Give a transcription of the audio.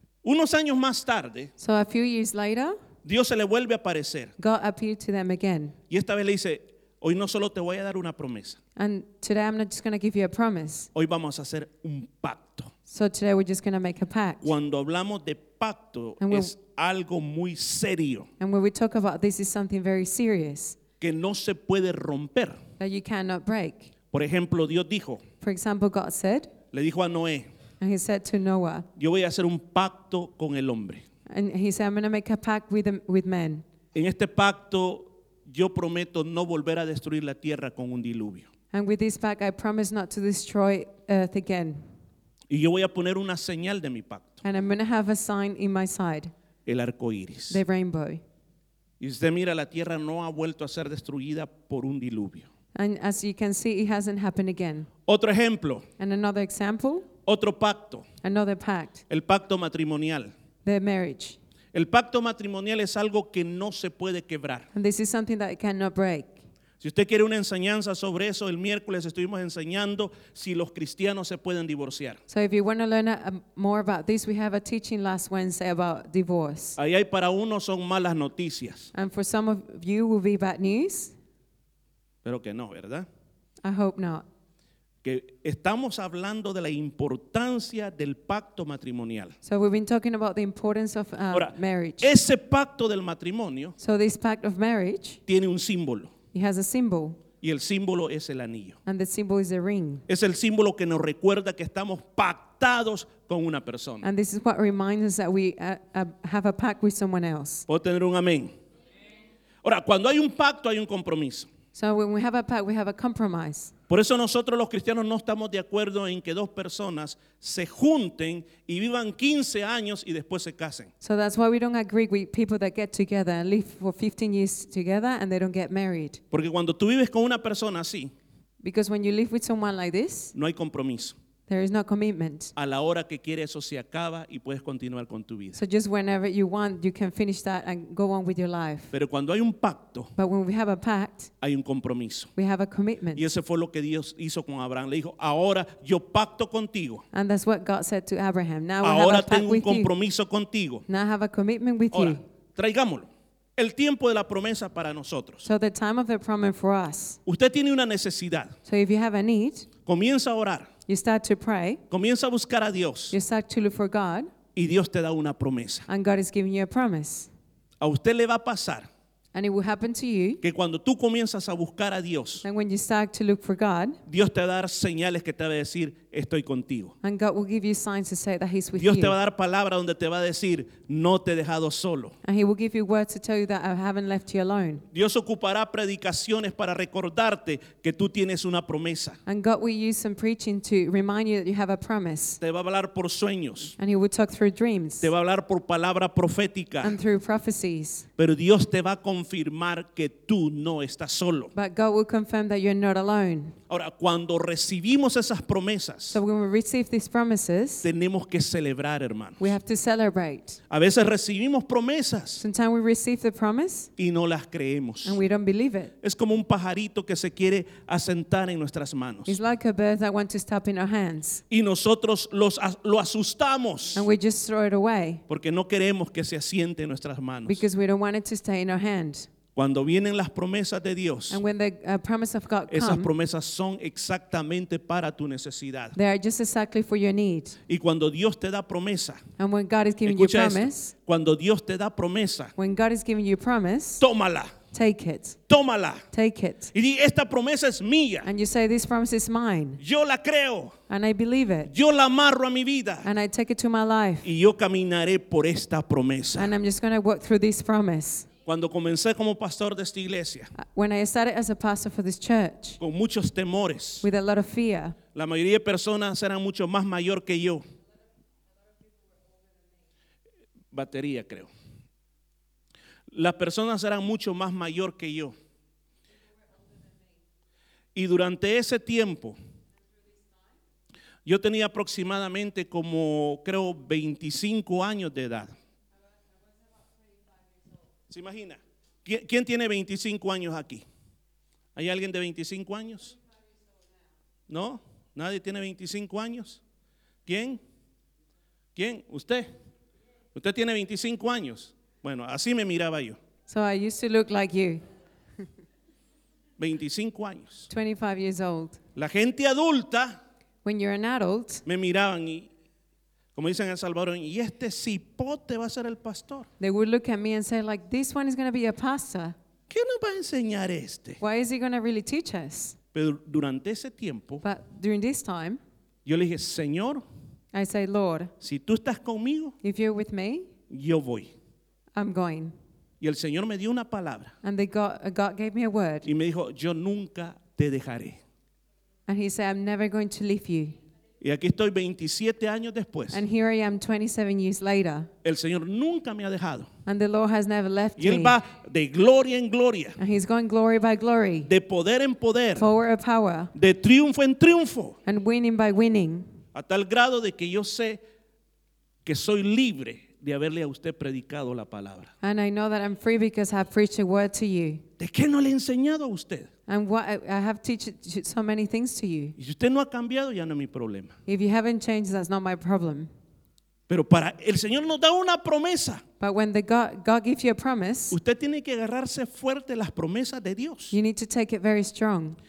Unos años más tarde, So a few years later, Dios se le vuelve a aparecer God appeared to them again. y esta vez le dice, hoy no solo te voy a dar una promesa, And today I'm not just going to give you a promise. hoy vamos a hacer un pacto. So today we're just going to make a pact. Cuando hablamos de pacto And we'll- es algo muy serio And when we talk about this is something very serious que no se puede romper. that you cannot break. Por ejemplo, Dios dijo, For example, God said, le dijo a Noé, and he said to Noah, yo voy a hacer un pacto con el hombre. and he said, I'm going to make a pact with, the- with men. En este pacto yo prometo no volver a destruir la tierra con un diluvio. And with this pact, I promise not to destroy earth again. Y yo voy a poner una señal de mi pacto, And I'm going to have a sign in my side, el arco iris. the rainbow. Y usted mira, la tierra no ha vuelto a ser destruida por un diluvio. And as you can see, it hasn't happened again. Otro ejemplo, And another example, otro pacto, another pact, el pacto matrimonial. the marriage. El pacto matrimonial es algo que no se puede quebrar. And this is something that I cannot break. Si usted quiere una enseñanza sobre eso, el miércoles estuvimos enseñando si los cristianos se pueden divorciar. So if you want to learn uh, more about this, we have a teaching last Wednesday about divorce. Ahí hay para unos son malas noticias, And for some of you will be bad news. pero que no, ¿verdad? I hope not. Que estamos hablando de la importancia del pacto matrimonial. So we've been talking about the importance of uh, Ahora, marriage. ese pacto del matrimonio So this pact of marriage, tiene un símbolo it has a symbol, y el símbolo es el anillo. and the symbol is a ring. Es el símbolo que nos recuerda que estamos pactados con una persona. And this is what reminds us that we uh, uh, have a pact with someone else. ¿Puedo tener un amén? Ahora, cuando hay un pacto hay un compromiso. So when we have a pact, we have a compromise. Por eso nosotros los cristianos no estamos de acuerdo en que dos personas se junten y vivan 15 años y después se casen. So that's why we don't agree with people that get together and live for 15 years together and they don't get married. Porque cuando tú vives con una persona así, Because when you live with someone like this, no hay compromiso. there is no commitment. A la hora que quiere eso se acaba y puedes continuar con tu vida. So just whenever you want, you can finish that and go on with your life. Pero cuando hay un pacto, But when we have a pact, hay un compromiso. we have a commitment. Y ese fue lo que Dios hizo con Abraham. Le dijo, ahora yo pacto contigo. And that's what God said to Abraham. Now I have a Ahora pact tengo un with you. compromiso contigo. Now I have a commitment with Ahora, you. traigámoslo. el tiempo de la promesa para nosotros. So the time of the promise for us. Usted tiene una necesidad, So if you have a need, comienza a orar, you start to pray, comienza a buscar a Dios you start to look for God, y Dios te da una promesa. and God is giving you a promise. A usted le va a pasar And it will happen to you. que cuando tú comienzas a buscar a Dios, And when you start to look for God, Dios te va a dar señales que te va a decir, estoy contigo. and God will give you signs to say that He's with Dios you. te va a dar palabra donde te va a decir, no te he dejado solo. And He will give you words to tell you that I haven't left you alone. Dios ocupará predicaciones para recordarte que tú tienes una promesa. And God will use some preaching to remind you that you have a promise. Te va a hablar por sueños, And He will talk through dreams te va a hablar por palabra profética, and through prophecies. pero Dios te va a confirmar que tú no estás solo. But God will confirm that you're not alone. Ahora, cuando recibimos esas promesas, So when we receive these promises, tenemos que celebrar, hermanos. we have to celebrate. A veces recibimos promesas Sometimes we receive the promise y no las creemos. and we don't believe it. Es como un pajarito que se quiere asentar en nuestras manos. It's like a bird that wants to stop in our hands Y nosotros los, as- lo asustamos and we just throw it away porque no queremos que se asiente en nuestras manos. because we don't want it to stay in our hand. Cuando vienen las promesas de Dios, And when the uh, promise of God esas comes, promesas son exactamente para tu necesidad. they are just exactly for your need. Y cuando Dios te da promesa, And when God is giving you escucha esto, promise, cuando Dios te da promesa, when God is giving you promise, tómala, take it. tómala. Take it. Y di, esta promesa es mía. And you say, This promise is mine. Yo la creo. And I believe it. Yo la amarro a mi vida. And I take it to my life. Y yo caminaré por esta promesa. And I'm just going to walk through this promise. Cuando comencé como pastor de esta iglesia, Uh, When I started as a pastor for this church, con muchos temores, with a lot of fear, la mayoría de personas eran mucho más mayor que yo. Batería, creo. Las personas eran mucho más mayor que yo. Y durante ese tiempo, yo tenía aproximadamente como, creo, 25 años de edad. ¿Se imagina? ¿Qui- ¿Quién tiene 25 años aquí? ¿Hay alguien de 25 años? ¿No? ¿Nadie tiene 25 años? ¿Quién? ¿Quién? ¿Usted? ¿Usted tiene 25 años? Bueno, así me miraba yo. so I used to look like you, 25 años. 25 years old. La gente adulta When you're an adult, me miraban y, como dicen en El Salvador, y este cipote va a ser el pastor. they would look at me and say, like, this one is going to be a pastor. ¿Qué nos va a enseñar este? Why is he going to really teach us? Pero durante ese tiempo, But during this time, yo le dije, Señor, I say, Lord, si tú estás conmigo, if you're with me, yo voy. I'm going. Y el Señor me dio una palabra And they got, uh, God gave me a word. y me dijo, yo nunca te dejaré. And he said, I'm never going to leave you. Y aquí estoy 27 años después. And here I am 27 years later. El Señor nunca me ha dejado. And the Lord has never left Y Él me. va de gloria en gloria, And he's going glory by glory, de poder en poder, power by power, de triunfo en triunfo, and winning by winning. a tal grado de que yo sé que soy libre de haberle a usted predicado la palabra. And I know that I'm free because I've preached a word to you. ¿De qué no le he enseñado a usted? And what I, I have teached so many things to you. Y si usted no ha cambiado, ya no es mi problema. If you haven't changed, that's not my problem. Pero para el Señor nos da una promesa. But when the God, God gives you a promise, Usted tiene que agarrarse fuerte las promesas de Dios. you need to take it very strong.